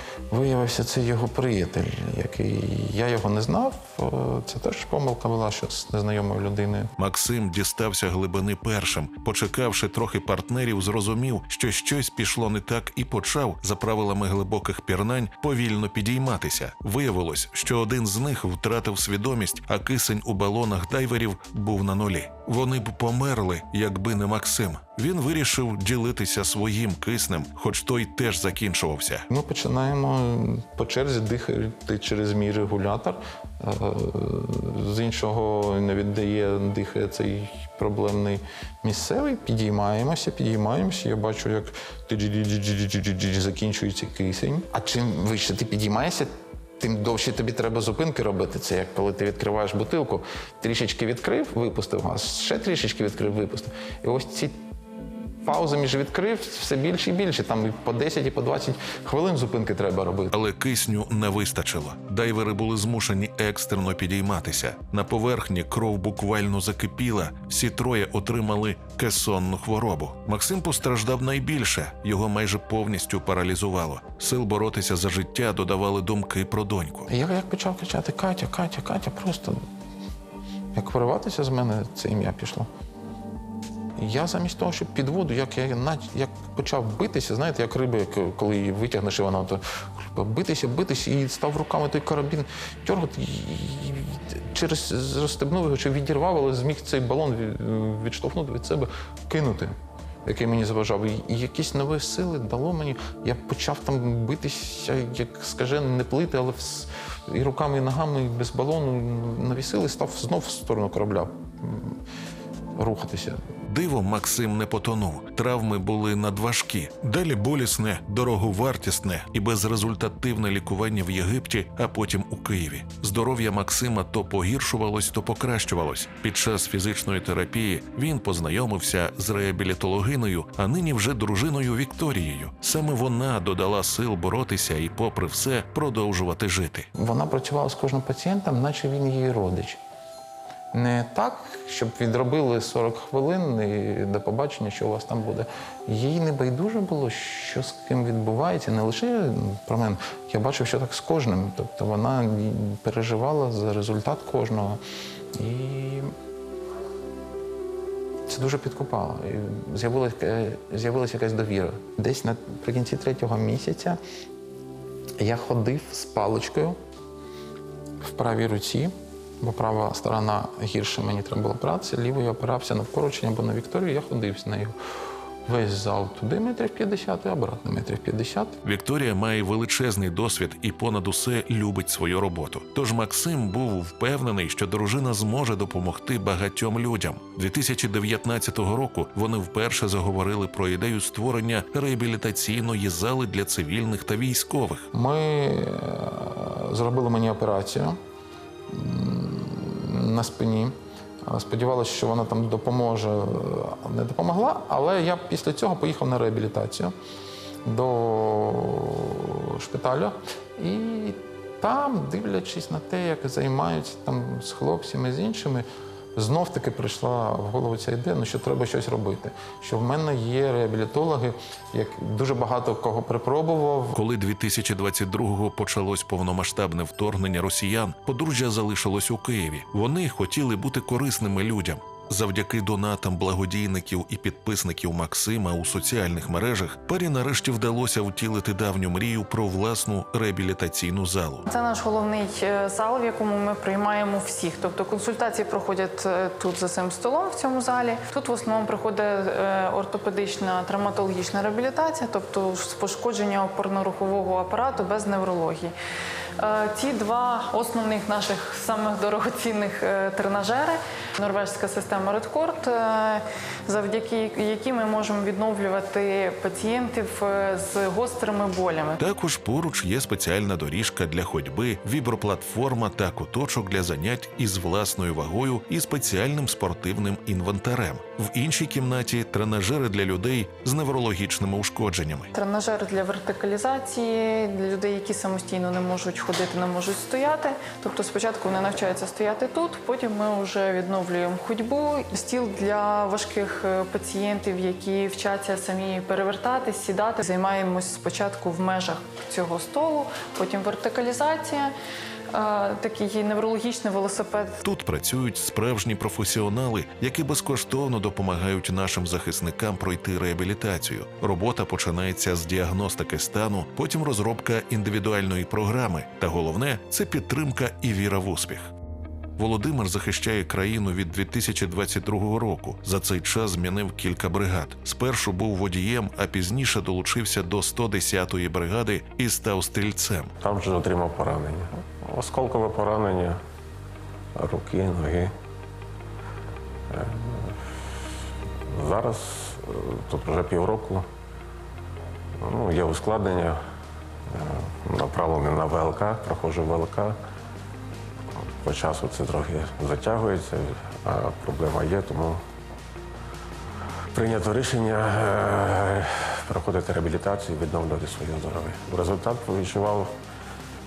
виявився це його приятель, який я його не знав. Е, Це теж помилка була, що з незнайомою людиною. Максим дістався глибини першим. Почекавши трохи партнерів, зрозумів, що щось пішло не так, і почав, за правилами глибоких пірнань, повільно підійматися. Виявилось, що один з них втратив свідомість, а кисень у балонах дайверів був на нулі. Вони б померли, якби не Максим. Він вирішив ділитися своїм киснем, хоч той теж закінчувався. Ми починаємо по черзі дихати через мій регулятор. Е, З іншого не віддає, дихає цей проблемний місцевий. Підіймаємося, підіймаємося. Я бачу, як закінчується кисень. А чим вище ти підіймаєшся, тим довше тобі треба зупинки робити. Це як коли ти відкриваєш бутилку, трішечки відкрив, випустив газ, ще трішечки відкрив, випустив. І ось ці паузи між відкрив все більше і більше. Там і по 10, і по 20 хвилин зупинки треба робити. Але кисню не вистачило. Дайвери були змушені екстрено підійматися. На поверхні кров буквально закипіла. Всі троє отримали кесонну хворобу. Максим постраждав найбільше. Його майже повністю паралізувало. Сил боротися за життя додавали думки про доньку. Я як почав кричати Катя, Катя, Катя, просто як вириватися з мене це ім'я пішло. Я замість того, щоб під воду, як я як почав битися, знаєте, як риба, коли її витягнеш, і вона то битися, битися, і став руками той карабін тягати, і, через розстебнув його, чи відірвав, але зміг цей балон відштовхнути від себе, кинути. Який мені заважав, і, якісь нові сили дало мені. Я почав там битися, як скажений, не плити, але вс- і руками, і ногами, і без балону навісили, став знов в сторону корабля рухатися. Дивом Максим не потонув. Травми були надважкі. Далі болісне, дороговартісне і безрезультативне лікування в Єгипті, а потім у Києві. Здоров'я Максима то погіршувалось, то покращувалось. Під час фізичної терапії він познайомився з реабілітологиною, а нині вже дружиною Вікторією. Саме вона додала сил боротися і, попри все, продовжувати жити. Вона працювала з кожним пацієнтом, наче він її родич. Не так, щоб відробили 40 хвилин і до побачення, що у вас там буде. Їй не байдуже було, що з ким відбувається, не лише про мене. Я бачив, що так з кожним. Тобто вона переживала за результат кожного. І це дуже підкупало. І е, з'явилася якась довіра. Десь наприкінці третього місяця я ходив з паличкою в правій руці бо права сторона гірше мені треба було опиратися, лівою я опирався на вкорочення або на Вікторію, я ходив з нею. Весь зал туди метрів 50, і обратно метрів 50. Вікторія має величезний досвід і понад усе любить свою роботу. Тож Максим був впевнений, що дружина зможе допомогти багатьом людям. 2019 року вони вперше заговорили про ідею створення реабілітаційної зали для цивільних та військових. Ми е, зробили мені операцію на спині. Сподівалася, що вона там допоможе. Е, Не допомогла, але я після цього поїхав на реабілітацію до шпиталю. І там, дивлячись на те, як займаються там з хлопцями, з іншими, знов таки прийшла в голову ця ідея, ну, що треба щось робити. Що в мене є реабілітологи, як дуже багато кого припробував. Коли 2022-го почалось повномасштабне вторгнення росіян, подружжя залишилось у Києві. Вони хотіли бути корисними людям. Завдяки донатам благодійників і підписників Максима у соціальних мережах парі нарешті вдалося втілити давню мрію про власну реабілітаційну залу. Це наш головний е, зал, в якому ми приймаємо всіх. Тобто консультації проходять е, тут за цим столом в цьому залі. Тут в основному проходить е, ортопедична травматологічна реабілітація, тобто пошкодження опорно-рухового апарату без неврології. Е, Ці два основних наших самих дорогоцінних е, тренажери, норвежська система Redcord, е, завдяки якій ми можемо відновлювати пацієнтів е, з гострими болями. Також поруч є спеціальна доріжка для ходьби, віброплатформа та куточок для занять із власною вагою і спеціальним спортивним інвентарем. В іншій кімнаті тренажери для людей з неврологічними ушкодженнями. Тренажер для вертикалізації для людей, які самостійно не можуть ходити, не можуть стояти. Тобто, спочатку вони навчаються стояти тут, потім ми вже відновлюємо ходьбу. Стіл для важких е, пацієнтів, які вчаться самі перевертатись, сідати. Займаємось спочатку в межах цього столу, потім вертикалізація. Такий неврологічний велосипед Тут працюють справжні професіонали, які безкоштовно допомагають нашим захисникам пройти реабілітацію. Робота починається з діагностики стану, потім розробка індивідуальної програми. Та головне це підтримка і віра в успіх. Володимир захищає країну від 2022 року. За цей час змінив кілька бригад. Спершу був водієм, а пізніше долучився до 110-ї бригади і став стрільцем. Там же отримав поранення. Осколкове поранення руки, ноги. Е, Зараз е, тут вже півроку. Ну, є ускладнення. Е, Направлений на ВЛК, проходжу ВЛК. По часу це трохи затягується, а проблема є, тому прийнято рішення проходити реабілітацію відновлювати своє здоров'я. Результат відчував